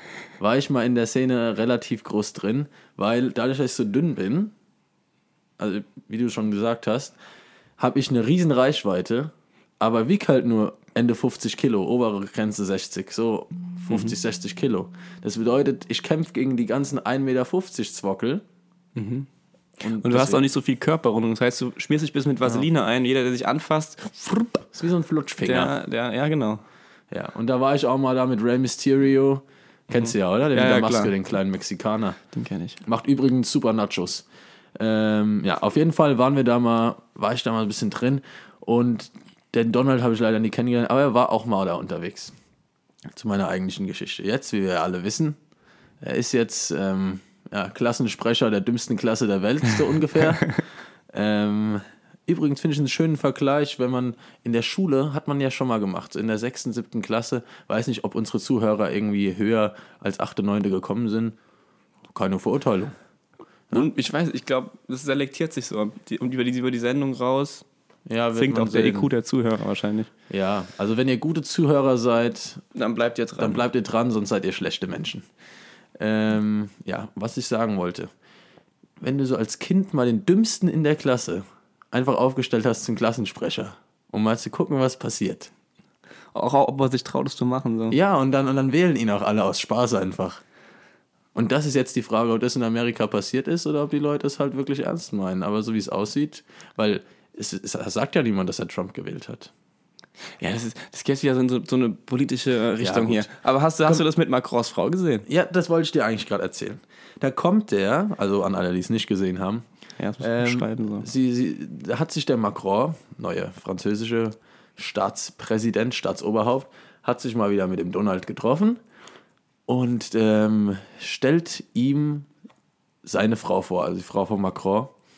war ich mal in der Szene relativ groß drin, weil dadurch, dass ich so dünn bin, also wie du schon gesagt hast, habe ich eine riesen Reichweite, aber wieg halt nur Ende 50 Kilo, obere Grenze 60, so Mhm. 50, 60 Kilo. Das bedeutet, ich kämpfe gegen die ganzen 1,50 Meter Zwockel. Mhm. Und du hast auch nicht so viel Körperrundung. Das heißt, du schmierst dich bis mit Vaseline ein. Jeder, der sich anfasst, frupp, Das ist wie so ein Flutschfinger. der, der, ja, genau. Ja, und da war ich auch mal da mit Rey Mysterio. Kennst du ja, oder? Den Ja, mit der ja, Maske, klar. den kleinen Mexikaner. Den kenne ich. Macht übrigens super Nachos. Ähm, ja, auf jeden Fall waren wir da mal, war ich da mal ein bisschen drin. Und den Donald habe ich leider nie kennengelernt, aber er war auch mal da unterwegs. Zu meiner eigentlichen Geschichte. Jetzt, wie wir ja alle wissen, er ist jetzt ähm, ja, Klassensprecher der dümmsten Klasse der Welt, so ungefähr. ähm, übrigens finde ich einen schönen Vergleich, wenn man in der Schule, hat man ja schon mal gemacht, so in der sechsten, siebten Klasse, weiß nicht, ob unsere Zuhörer irgendwie höher als achte, neunte gekommen sind. Keine Verurteilung. Und ich weiß, ich glaube, das selektiert sich so. Die, und über die, über die Sendung raus Ja, wird sinkt man auch der E sehen. EQ der Zuhörer wahrscheinlich. Ja, also wenn ihr gute Zuhörer seid, Dann bleibt ihr dran. dann bleibt ihr dran, sonst seid ihr schlechte Menschen. Ähm, ja, was ich sagen wollte. Wenn du so als Kind mal den Dümmsten in der Klasse einfach aufgestellt hast zum Klassensprecher, um mal zu gucken, was passiert. auch, ob er sich traut, es zu machen. So. Ja, und dann, und dann wählen ihn auch alle aus Spaß einfach. Und das ist jetzt die Frage, ob das in Amerika passiert ist oder ob die Leute es halt wirklich ernst meinen. Aber so wie es aussieht, weil es, es sagt ja niemand, dass er Trump gewählt hat. Ja, das, ist, das geht wieder so in so, so eine politische äh, Richtung gut. hier. Aber hast, du- hast du das mit Macrons Frau gesehen? Ja, das wollte ich dir eigentlich gerade erzählen. Da kommt der, also an alle, die es nicht gesehen haben. Ja, das muss man beschreiben, Ähm, so. sie, sie, da hat sich der Macron, neue französische Staatspräsident, Staatsoberhaupt, hat sich mal wieder mit dem Donald getroffen und ähm, stellt ihm seine Frau vor, also die Frau von Macron.